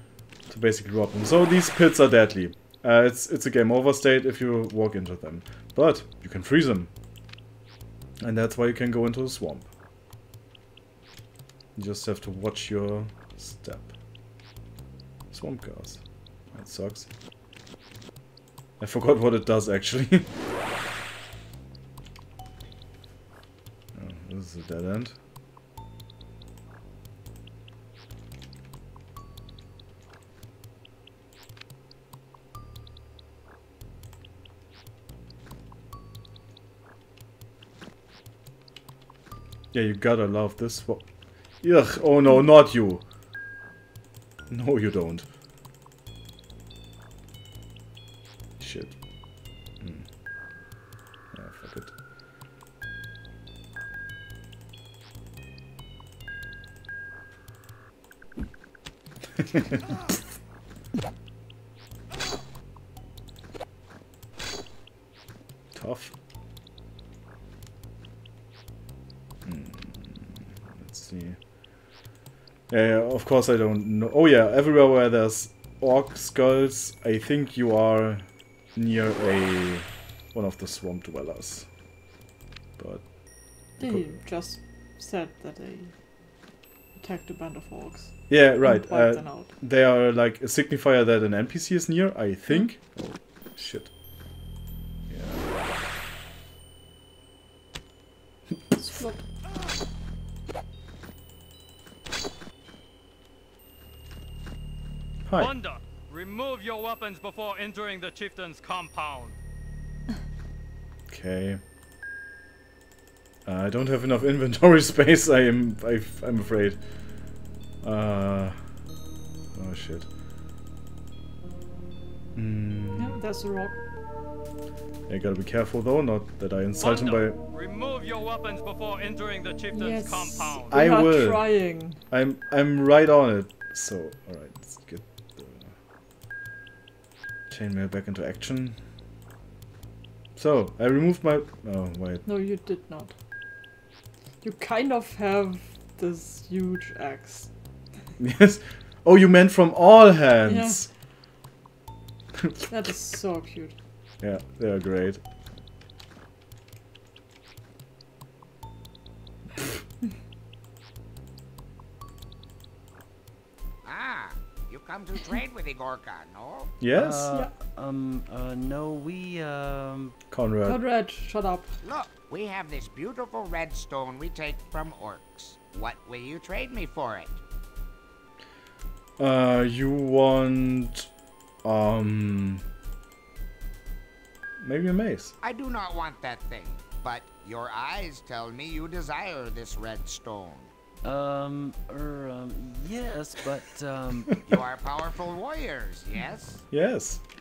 to basically rob him. So these pits are deadly. Uh, it's it's a game over state if you walk into them, but you can freeze them, and that's why you can go into the swamp. You just have to watch your step. Swamp gas. That sucks. I forgot what it does actually. Oh, this is a dead end. Yeah, you gotta love this one. Ugh, oh no, not you. No, you don't. Shit. Hmm. Ah, fuck it. Tough. Hmm, Let's see. Yeah, yeah, of course I don't know. Oh yeah, everywhere where there's orc skulls, I think you are near a one of the swamp dwellers. But He just said that they attacked a band of orcs. yeah, right. Uh, they are like a signifier that an NPC is near, I think. Oh shit. Yeah. Swap. Hi. Bunda, remove your weapons before entering the chieftain's compound. Okay. Uh, I don't have enough inventory space. I am. I, I'm afraid. Uh. Oh shit. Yeah, there's a rock. You gotta be careful though, not that I insult him by. remove your weapons before entering the chieftain's Yes. compound. I will. trying. I'm I'm right on it. So alright, let's get the chainmail back into action. So I removed my. Oh wait. No, you did not. You kind of have this huge axe. Yes. Oh, you meant from all hands. That is so cute. Yeah, they are great. Come to trade with Igorka, no? Yes, Uh, Um, uh, no, we, um, Conrad. Conrad, shut up. Look, we have this beautiful red stone we take from orcs. What will you trade me for it? Uh, you want um maybe a mace. I do not want that thing, but your eyes tell me you desire this red stone. Um, er, um, yes, but, um, You are powerful warriors, yes? Yes.